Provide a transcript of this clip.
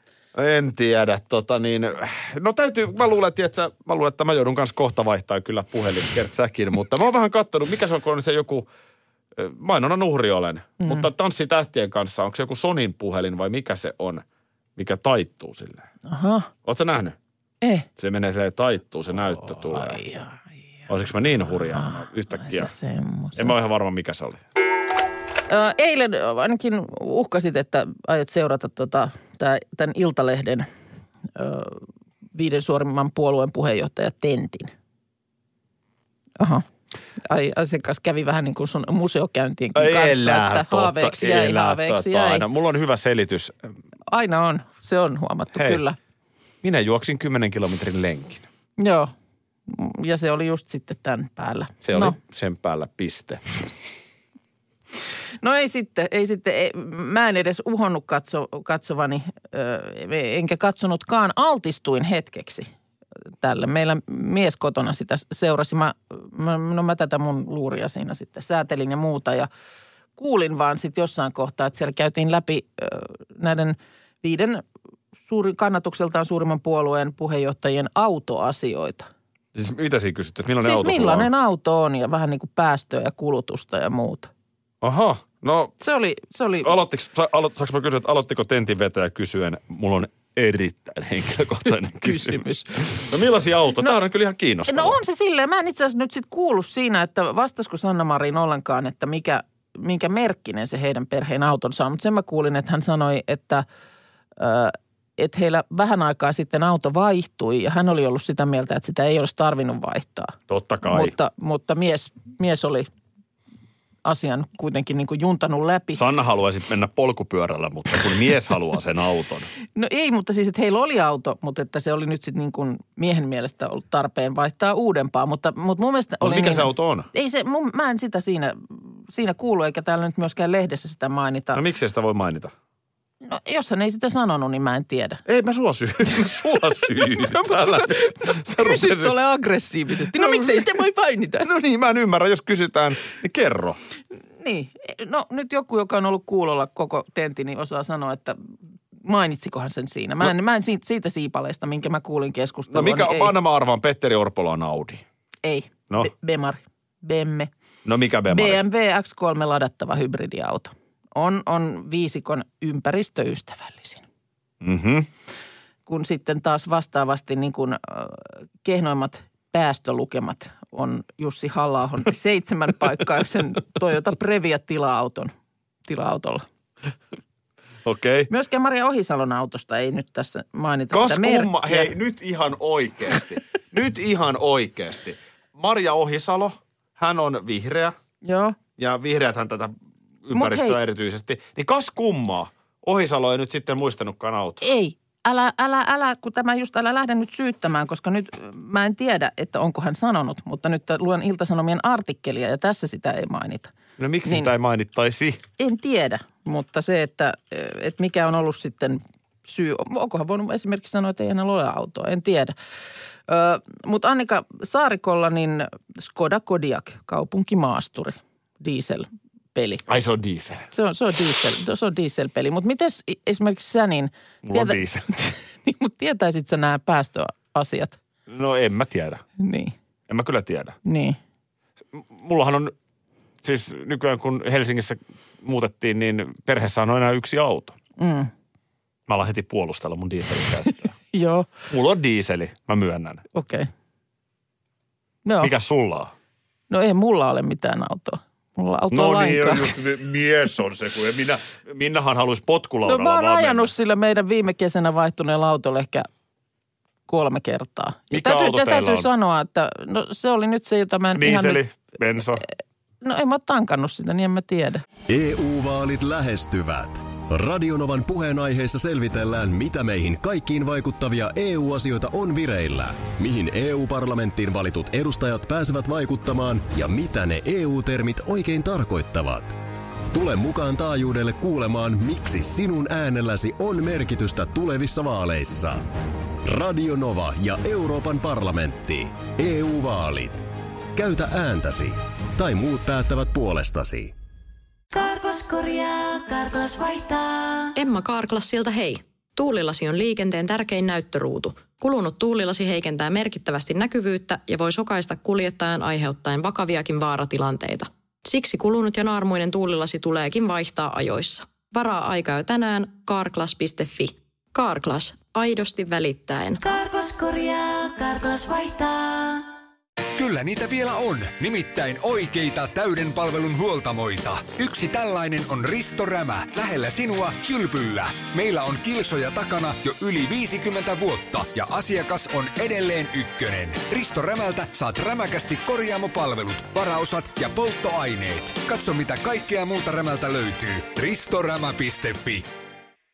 En tiedä, tota niin, no täytyy, mä luulen, tiedätkö, mä luulen, että mä joudun kanssa kohta vaihtaa kyllä puhelin kertsäkin, mutta mä oon vähän kattonut, mikä se on, kun on se joku, ö, mainonnan uhri olen, mm. mutta tanssitähtien kanssa, onko se joku Sonin puhelin vai mikä se on, mikä taittuu silleen? aha, Oletko nähnyt? eh. Se menee silleen taittuu, se näyttö tulee. Ai, ai, Olisiko mä niin hurjaa ai, yhtäkkiä? se semmoisen. En mä ole ihan varma, mikä se oli. Ö, Eilen ainakin uhkasit, että aiot seurata tota, tää- tämän Iltalehden ö, viiden suorimman puolueen puheenjohtaja Tentin. Aha. Ai, asiakas kävi vähän niin kuin sun museokäyntienkin kanssa, että haaveeksi jäi, haaveeksi jäi. Aina. Mulla on hyvä selitys. Aina on, se on huomattu, Hei. kyllä. Minä juoksin 10 kilometrin lenkin. Joo, ja se oli just sitten tämän päällä. Se oli No. no. sen päällä piste. No ei sitten, ei sitten. Ei, mä en edes uhonnut katso, katsovani, ö, enkä katsonutkaan. Altistuin hetkeksi tälle. Meillä mies kotona sitä seurasi. Mä, mä, no mä tätä mun luuria siinä sitten säätelin ja muuta ja kuulin vaan sitten jossain kohtaa, että siellä käytiin läpi ö, näiden viiden suuri, kannatukseltaan suurimman puolueen puheenjohtajien autoasioita. Siis mitä siinä kysyttiin, että millainen siis auto sulla millainen on? auto on ja vähän niin kuin päästöä ja kulutusta ja muuta. Aha, no Se oli, se oli aloittiko, sa, alo, saanko mä kysyä, että aloittiko tentin vetäjä kysyen? Mulla on erittäin henkilökohtainen kysymys. No millaisia autoja? No, Tämä on kyllä ihan No kiinnostavaa. on se silleen. Mä en itse asiassa nyt sitten kuullut siinä, että vastasko Sanna Marin ollenkaan, että mikä, minkä merkkinen se heidän perheen autonsa on. Mutta sen mä kuulin, että hän sanoi, että, ö, että heillä vähän aikaa sitten auto vaihtui ja hän oli ollut sitä mieltä, että sitä ei olisi tarvinnut vaihtaa. Totta kai. Mutta, mutta mies, mies oli asian kuitenkin niin kuin juntanut läpi. Sanna haluaisi mennä polkupyörällä, mutta kun mies haluaa sen auton. No ei, mutta siis, että heillä oli auto, mutta että se oli nyt sitten niin kuin miehen mielestä ollut tarpeen vaihtaa uudempaa. Mutta, mutta mun mielestä No, oli mikä niin, se auto on? Ei se, mun, mä en sitä siinä, siinä kuulu, eikä täällä nyt myöskään lehdessä sitä mainita. No miksei sitä voi mainita? No, jos hän ei sitä sanonut, niin mä en tiedä. Ei mä sua syy. Mä sua syy. Älä nyt. Sä No, Kysyt rupesit- ole aggressiivisesti. No miksei sitä voi painita? No niin, mä en ymmärrä. Jos kysytään, niin kerro. Niin. No nyt joku, joka on ollut kuulolla koko tentti, niin osaa sanoa, että mainitsikohan sen siinä. Mä en, mä en siitä, siitä siipaleista, minkä mä kuulin keskustelua. No mikä, niin on, anna mä arvaan, Petteri Orpola on Audi. ei, ei. No. No. Bemari. Bemme. No mikä Bemari? BMW X3 ladattava hybridiauto. On, on viisikon ympäristöystävällisin. Mm-hmm. Kun sitten taas vastaavasti niin kuin, äh, kehnoimmat päästölukemat on Jussi halla seitsemän paikkaisen Toyota Previa tila-auton, tila-autolla. Okei. Okay. Myöskään Maria Ohisalon autosta ei nyt tässä mainita Kas sitä kumma, merkkiä. hei nyt ihan oikeasti. nyt ihan oikeasti. Marja Ohisalo, hän on vihreä Joo. ja vihreäthän tätä ympäristöä hei. erityisesti. Niin kas kummaa, Ohisalo ei nyt sitten muistanutkaan autoa. Ei, älä, älä, älä, kun tämä just älä lähde nyt syyttämään, koska nyt ö, mä en tiedä, että onko hän sanonut, mutta nyt luen Iltasanomien artikkelia ja tässä sitä ei mainita. No miksi Niin. sitä ei mainittaisi? En tiedä, mutta se, että, ö, että mikä on ollut sitten syy, onkohan voinut esimerkiksi sanoa, että ei hänellä ole autoa, en tiedä. Ö, mutta Annika Saarikolla niin Skoda Kodiak, kaupunkimaasturi, dieselpeli. Ai se on diesel. Se on, se on, diesel, se on dieselpeli. Mutta miten esimerkiksi sä niin... Mulla on diesel. niin, mutta tietäisit sä nämä päästöasiat? No en mä tiedä. Niin, En mä kyllä tiedä. niin. Mullahan on, siis nykyään kun Helsingissä muutettiin, niin perheessä on enää yksi auto. Mm. Mä alan heti puolustella mun dieselin käyttöä. Joo, Mulla on diiseli, mä myönnän. okei. Okay. No, Mikä sulla on? no ei mulla ole mitään autoa. Mulla No autoa niin, lainkaan. just mi- mies on se, kun en minä, Minnahan haluaisi no potkulaudalla mä oon vaan ajanut mennä. sillä meidän viime kesänä vaihtuneella autolla ehkä kolme kertaa. Ja Mikä täytyy, auto ja teillä täytyy on? Niin, sanoa, että no, se oli nyt se, jota mä en ihan Diiseli, nyt, bensa. No en mä oo tankannut sitä, niin en mä tiedä. EU-vaalit E lähestyvät. Radionovan puheenaiheessa selvitellään, mitä meihin kaikkiin vaikuttavia EU-asioita on vireillä, mihin EU-parlamenttiin valitut edustajat pääsevät vaikuttamaan ja mitä ne EU-termit oikein tarkoittavat. Tule mukaan taajuudelle kuulemaan, miksi sinun äänelläsi on merkitystä tulevissa vaaleissa. Radio Nova ja Euroopan parlamentti. EU-vaalit. Käytä ääntäsi. Tai muut päättävät puolestasi. Karklas korjaa, Karklas vaihtaa. Emma Karklassilta hei. Tuulilasi on liikenteen tärkein näyttöruutu. Kulunut tuulilasi heikentää merkittävästi näkyvyyttä ja voi sokaista kuljettajan aiheuttaen vakaviakin vaaratilanteita. Siksi kulunut ja naarmuinen tuulilasi tuleekin vaihtaa ajoissa. Varaa aikaa jo tänään karklas.fi. Karklas, aidosti välittäen. Karklas korjaa, Karklas vaihtaa. Kyllä niitä vielä on, nimittäin oikeita täyden palvelun huoltamoita. Yksi tällainen on Risto Rämä, lähellä sinua, kylpyllä. Meillä on kilsoja takana jo yli 50 vuotta ja asiakas on edelleen ykkönen. Risto Rämältä saat rämäkästi korjaamopalvelut, varaosat ja polttoaineet. Katso mitä kaikkea muuta Rämältä löytyy. ristorämä.fi